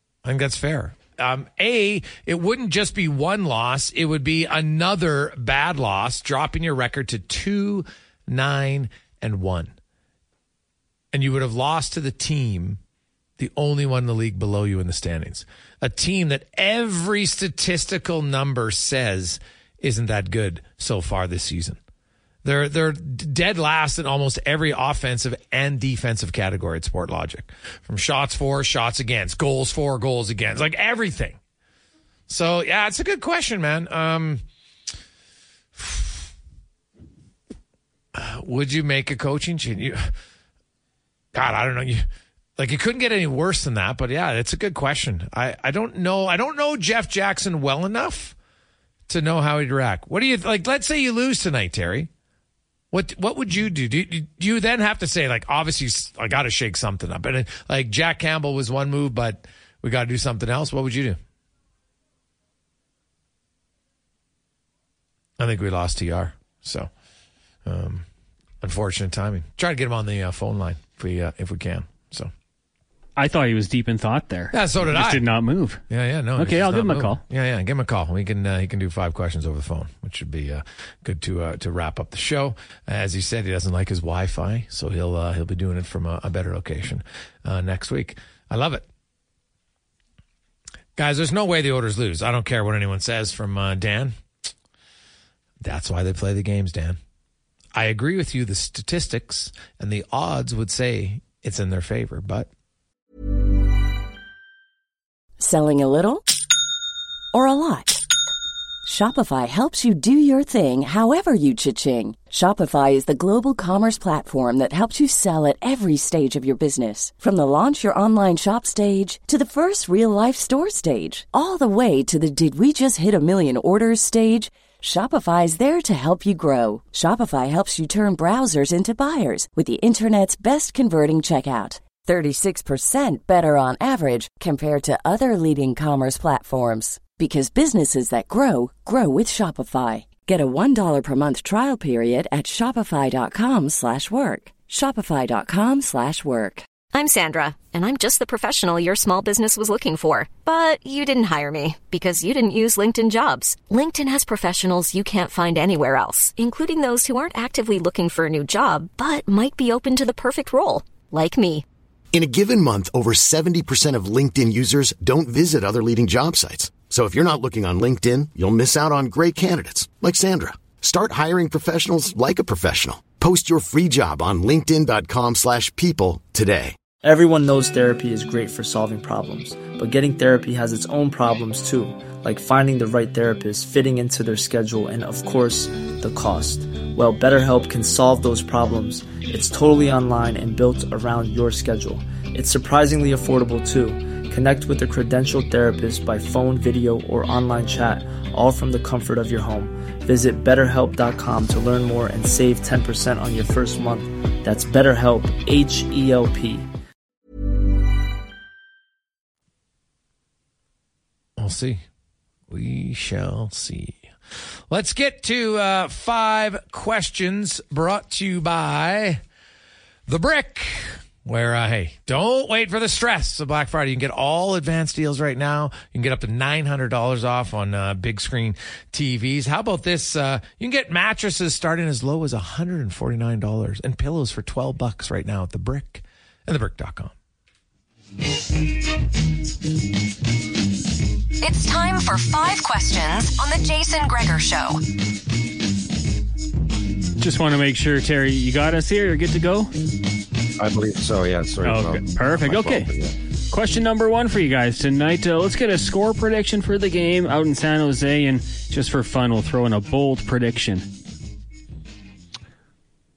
I think that's fair. Um, a, it wouldn't just be one loss; it would be another bad loss, dropping your record to two, nine, and one, and you would have lost to the team the only one in the league below you in the standings. A team that every statistical number says isn't that good so far this season. They're they're dead last in almost every offensive and defensive category at Sportlogiq. From shots for, shots against, goals for, goals against, like everything. So yeah, it's a good question, man. Um, would you make a coaching change? You, God, I don't know. You like it couldn't get any worse than that, but yeah, it's a good question. I, I don't know. I don't know Jeff Jackson well enough to know how he'd react. What do you like? Let's say you lose tonight, Terry. What what would you do? Do you, do you then have to say like obviously I got to shake something up? And like Jack Campbell was one move, but we got to do something else. What would you do? I think we lost TR. So, um, unfortunate timing. Try to get him on the uh, phone line if we uh, if we can. So. I thought he was deep in thought there. Yeah, so did he just I. Did not move. Yeah, yeah, no. Okay, I'll give him moving. a call. Yeah, yeah, give him a call. He can uh, he can do five questions over the phone, which should be uh, good to uh, to wrap up the show. As he said, he doesn't like his Wi-Fi, so he'll uh, he'll be doing it from a, a better location uh, next week. I love it, guys. There's no way the Oilers lose. I don't care what anyone says. From uh, Dan, that's why they play the games, Dan. I agree with you. The statistics and the odds would say it's in their favor, but Selling a little or a lot? Shopify helps you do your thing however you cha-ching. Shopify is the global commerce platform that helps you sell at every stage of your business. From the launch your online shop stage to the first real life store stage, all the way to the did we just hit a million orders stage. Shopify is there to help you grow. Shopify helps you turn browsers into buyers with the internet's best converting checkout. 36% better on average compared to other leading commerce platforms because businesses that grow grow with Shopify. Get a $1 per month trial period at shopify.com/work. shopify.com/work. I'm Sandra, and I'm just the professional your small business was looking for. But you didn't hire me because you didn't use LinkedIn Jobs. LinkedIn has professionals you can't find anywhere else, including those who aren't actively looking for a new job but might be open to the perfect role, like me. In a given month, over 70% of LinkedIn users don't visit other leading job sites. So if you're not looking on LinkedIn, you'll miss out on great candidates like Sandra. Start hiring professionals like a professional. Post your free job on linkedin.com/people today. Everyone knows therapy is great for solving problems, but getting therapy has its own problems too, like finding the right therapist, fitting into their schedule, and of course, the cost. Well, BetterHelp can solve those problems. It's totally online and built around your schedule. It's surprisingly affordable too. Connect with a credentialed therapist by phone, video, or online chat, all from the comfort of your home. Visit betterhelp.com to learn more and save 10% on your first month. That's BetterHelp, H E L P. see. We shall see. Let's get to uh, five questions brought to you by The Brick, where, uh, hey, don't wait for the stress of Black Friday. You can get all advanced deals right now. You can get up to $900 off on uh, big screen TVs. How about this? Uh, you can get mattresses starting as low as $149 and pillows for 12 bucks right now at The Brick and thebrick.com. It's time for five questions on the Jason Gregor Show. Just want to make sure, Terry, you got us here. You're good to go. I believe so. Yeah. Sorry. Okay, about- perfect. my Okay. fault, yeah. Question number one for you guys tonight. Uh, let's get a score prediction for the game out in San Jose, and just for fun, we'll throw in a bold prediction.